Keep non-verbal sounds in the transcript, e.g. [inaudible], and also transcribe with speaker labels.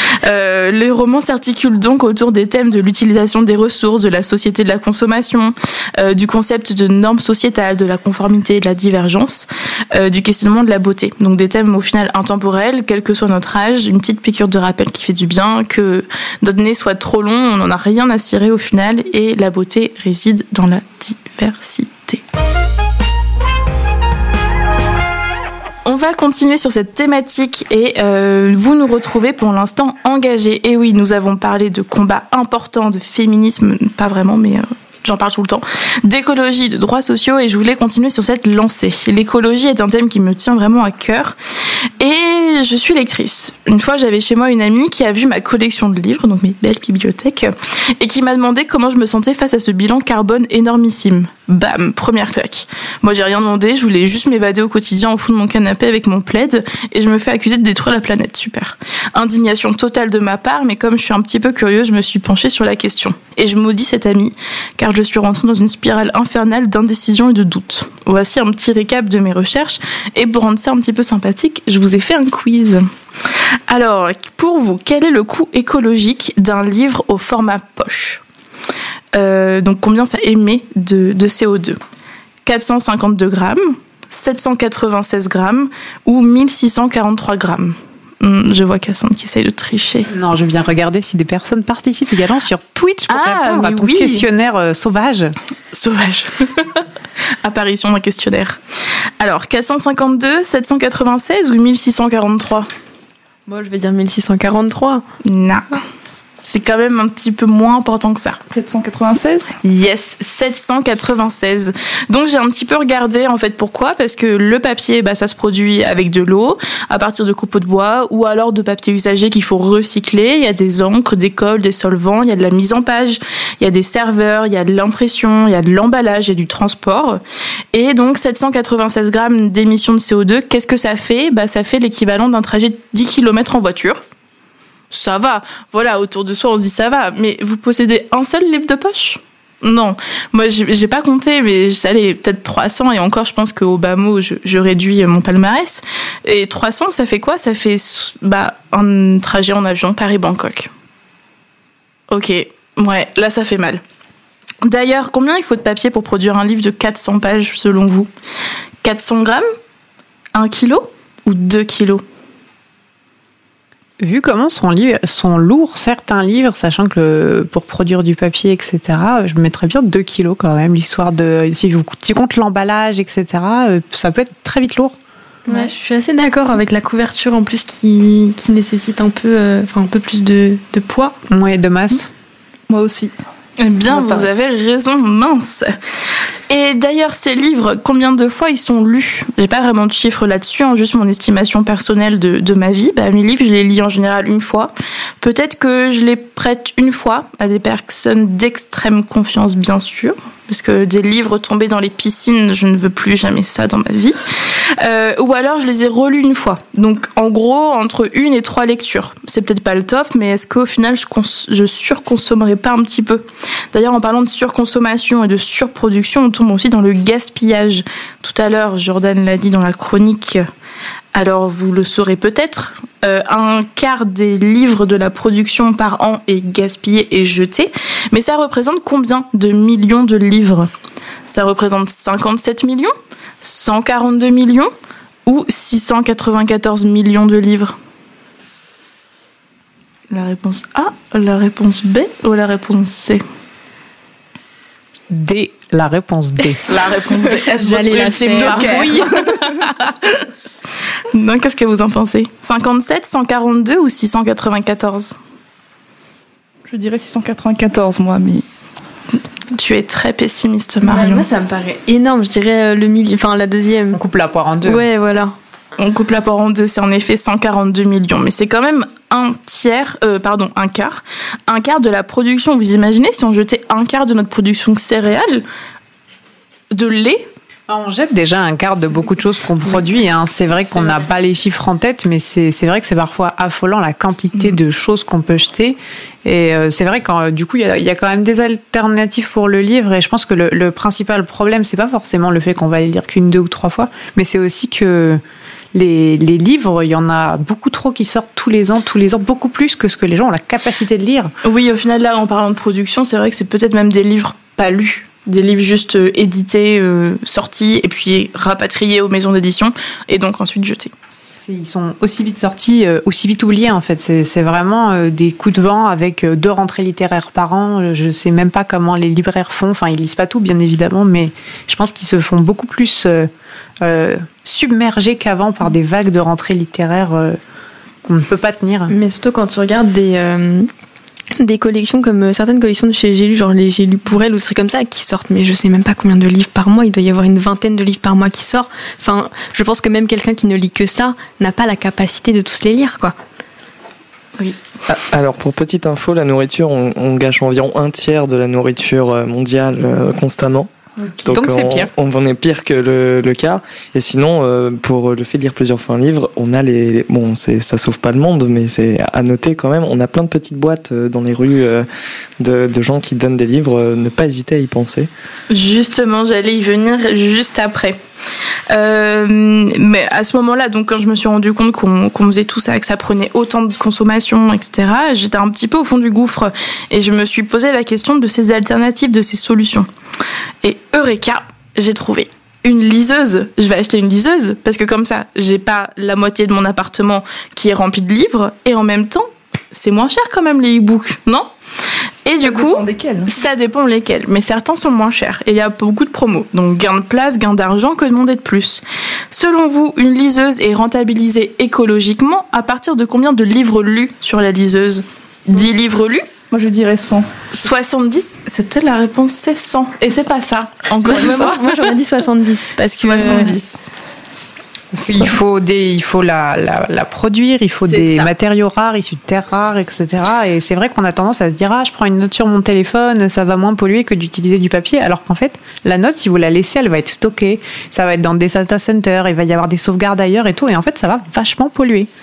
Speaker 1: Euh, le roman s'articule donc autour des thèmes de l'utilisation des ressources, de la société de la consommation, euh, du concept de normes sociétales, de la conformité et de la divergence, euh, du questionnement de la beauté. Donc des thèmes au final intemporels, quel que soit notre âge, une petite piqûre de rappel qui fait du bien, que notre nez soit trop long, on n'en a rien à cirer au final, et la beauté réside dans la diversité. On va continuer sur cette thématique et euh, vous nous retrouvez pour l'instant engagés. Et oui, nous avons parlé de combats importants, de féminisme, pas vraiment, mais euh, j'en parle tout le temps, d'écologie, de droits sociaux et je voulais continuer sur cette lancée. L'écologie est un thème qui me tient vraiment à cœur et je suis lectrice. Une fois, j'avais chez moi une amie qui a vu ma collection de livres, donc mes belles bibliothèques, et qui m'a demandé comment je me sentais face à ce bilan carbone énormissime. Bam, première claque. Moi, j'ai rien demandé, je voulais juste m'évader au quotidien au fond de mon canapé avec mon plaid et je me fais accuser de détruire la planète. Super. Indignation totale de ma part, mais comme je suis un petit peu curieuse, je me suis penchée sur la question. Et je maudis cette amie, car je suis rentrée dans une spirale infernale d'indécision et de doute. Voici un petit récap de mes recherches, et pour rendre ça un petit peu sympathique, je vous ai fait un quiz. Alors, pour vous, quel est le coût écologique d'un livre au format poche euh, Donc, combien ça émet de, de CO2 452 grammes, 796 grammes ou 1643 grammes? Je vois Cassandre qui essaye de tricher.
Speaker 2: Non, je viens regarder si des personnes participent également sur Twitch pour
Speaker 1: Ah,
Speaker 2: répondre à
Speaker 1: oui,
Speaker 2: ton
Speaker 1: oui.
Speaker 2: questionnaire euh, sauvage.
Speaker 1: Sauvage. [laughs] Apparition d'un questionnaire. Alors, 452, 796 ou 1643
Speaker 3: Moi, je vais dire 1643.
Speaker 1: Non. C'est quand même un petit peu moins important que ça.
Speaker 4: 796
Speaker 1: Yes, 796. Donc j'ai un petit peu regardé en fait pourquoi parce que le papier bah ça se produit avec de l'eau à partir de copeaux de bois ou alors de papier usagé qu'il faut recycler, il y a des encres, des cols, des solvants, il y a de la mise en page, il y a des serveurs, il y a de l'impression, il y a de l'emballage, il y a du transport. Et donc 796 grammes d'émissions de CO2, qu'est-ce que ça fait? Bah ça fait l'équivalent d'un trajet de 10 km en voiture. Ça va, voilà, autour de soi on se dit ça va, mais vous possédez un seul livre de poche? Non, moi j'ai pas compté, mais j'allais peut-être 300 et encore je pense qu'au bas mot je, je, réduis mon palmarès. Et 300 ça fait quoi? Ça fait bah, un trajet en avion Paris-Bangkok. Ok, ouais, là ça fait mal. D'ailleurs, combien il faut de papier pour produire un livre de 400 pages selon vous? 400 grammes? 1 kilo? Ou 2 kilos?
Speaker 2: Vu comment sont, sont lourds certains livres, sachant que pour produire du papier, etc., je mettrais bien 2 kilos quand même. L'histoire de. Si vous tu comptes l'emballage, etc., euh, ça peut être très vite lourd.
Speaker 3: Ouais, je suis assez d'accord avec la couverture en plus qui, qui nécessite un peu, euh, enfin un peu plus de, de poids.
Speaker 2: Ouais, de masse.
Speaker 4: Moi aussi.
Speaker 1: Eh bien, vous avez raison, mince. Et d'ailleurs, ces livres, combien de fois ils sont lus? J'ai pas vraiment de chiffres là-dessus, hein, juste mon estimation personnelle de, de ma vie. Bah, mes livres, je les lis en général une fois. Peut-être que je les prête une fois à des personnes d'extrême confiance, bien sûr, parce que des livres tombés dans les piscines, je ne veux plus jamais ça dans ma vie. Euh, ou alors je les ai relus une fois. Donc en gros, entre une et trois lectures. C'est peut-être pas le top, mais est-ce qu'au final je, je surconsommerai pas un petit peu? D'ailleurs, en parlant de surconsommation et de surproduction, on tombe aussi dans le gaspillage. Tout à l'heure, Jordan l'a dit dans la chronique. Alors vous le saurez peut-être, euh, un quart des livres de la production par an est gaspillé et jeté, mais ça représente combien de millions de livres? Ça représente 57 millions 142 millions ou 694 millions de livres? La réponse A, la réponse B ou la réponse C?
Speaker 2: D, la réponse D.
Speaker 1: La réponse D. [laughs] J'allais la faire. Oui. [laughs] [laughs] non, qu'est-ce que vous en pensez? 57, 142 ou 694
Speaker 4: Je dirais 694, moi, mais
Speaker 1: tu es très pessimiste, Marion.
Speaker 3: moi, ça me paraît énorme. Je dirais euh, le milieu, enfin la deuxième.
Speaker 2: On coupe la poire en deux.
Speaker 3: Ouais, voilà.
Speaker 1: On coupe la poire en deux, c'est en effet 142 millions, mais c'est quand même un tiers, euh, pardon, un quart, un quart de la production. Vous imaginez si on jetait un quart de notre production de céréales, de lait,
Speaker 2: on jette déjà un quart de beaucoup de choses qu'on produit. Hein. C'est vrai qu'on n'a pas les chiffres en tête, mais c'est vrai que c'est parfois affolant la quantité mm. de choses qu'on peut jeter. Et euh, c'est vrai que du coup, il y, a, quand même des alternatives pour le livre. Et je pense que le, principal problème, c'est pas forcément le fait qu'on va les lire qu'une, deux ou trois fois, mais c'est aussi que les, les, livres, il y en a beaucoup trop qui sortent tous les ans, tous les ans, beaucoup plus que ce que les gens ont la capacité de lire.
Speaker 1: Oui, au final, là, en parlant de production, c'est vrai que c'est peut-être même des livres pas lus des livres juste euh, édités, euh, sortis et puis rapatriés aux maisons d'édition et donc ensuite jetés.
Speaker 2: Ils sont aussi vite sortis, euh, aussi vite oubliés en fait. C'est vraiment des coups de vent avec deux rentrées littéraires par an. Je sais même pas comment les libraires font. Enfin, ils lisent pas tout bien évidemment, mais je pense qu'ils se font beaucoup plus submergés qu'avant par des vagues de rentrées littéraires qu'on ne peut pas tenir.
Speaker 3: Mais surtout quand tu regardes des des collections comme euh, certaines collections de chez J'ai genre les J'ai pour elle ou des trucs comme ça, qui sortent, mais je sais même pas combien de livres par mois. Il doit y avoir une vingtaine de livres par mois qui sortent. Enfin, je pense que même quelqu'un qui ne lit que ça n'a pas la capacité de tous les lire, quoi.
Speaker 5: Oui. Ah, alors pour petite info, la nourriture, on, gâche environ un tiers de la nourriture euh, mondiale euh, constamment.
Speaker 2: Donc c'est pire.
Speaker 5: On, est pire que le, le cas. Et sinon, euh, pour le fait de lire plusieurs fois un livre, on a les, bon, c'est ça sauve pas le monde, mais c'est à noter quand même. On a plein de petites boîtes euh, dans les rues euh, de, de gens qui donnent des livres. Ne pas hésiter à y penser.
Speaker 1: Justement, j'allais y venir juste après. Euh, mais à ce moment-là, donc quand je me suis rendu compte qu'on faisait tout ça, que ça prenait autant de consommation, etc., j'étais un petit peu au fond du gouffre et je me suis posé la question de ces alternatives, de ces solutions. Et Eureka, j'ai trouvé une liseuse. Je vais acheter une liseuse parce que comme ça, j'ai pas la moitié de mon appartement qui est rempli de livres et en même temps, c'est moins cher quand même les e-books, non? Et du coup, ça dépend lesquels. Mais certains sont moins chers. Et il y a beaucoup de promos. Donc gain de place, gain d'argent, que demander de plus Selon vous, une liseuse est rentabilisée écologiquement à partir de combien de livres lus sur la liseuse? 10 livres lus?
Speaker 4: Moi, je dirais 100.
Speaker 1: 70, c'était la réponse, c'est 100. Et c'est pas ça. Encore [laughs] une
Speaker 3: fois. Moi, j'aurais dit 70. Parce que
Speaker 1: 70.
Speaker 2: Parce qu'il faut, des, il faut la, la, la produire, il faut des ça. matériaux rares, issus de terres rares, etc. Et c'est vrai qu'on a tendance à se dire, ah, je prends une note sur mon téléphone, ça va moins polluer que d'utiliser du papier. Alors qu'en fait, la note, si vous la laissez, elle va être stockée, ça va être dans des data centers, il va y avoir des sauvegardes ailleurs et tout. Et en fait, ça va vachement polluer.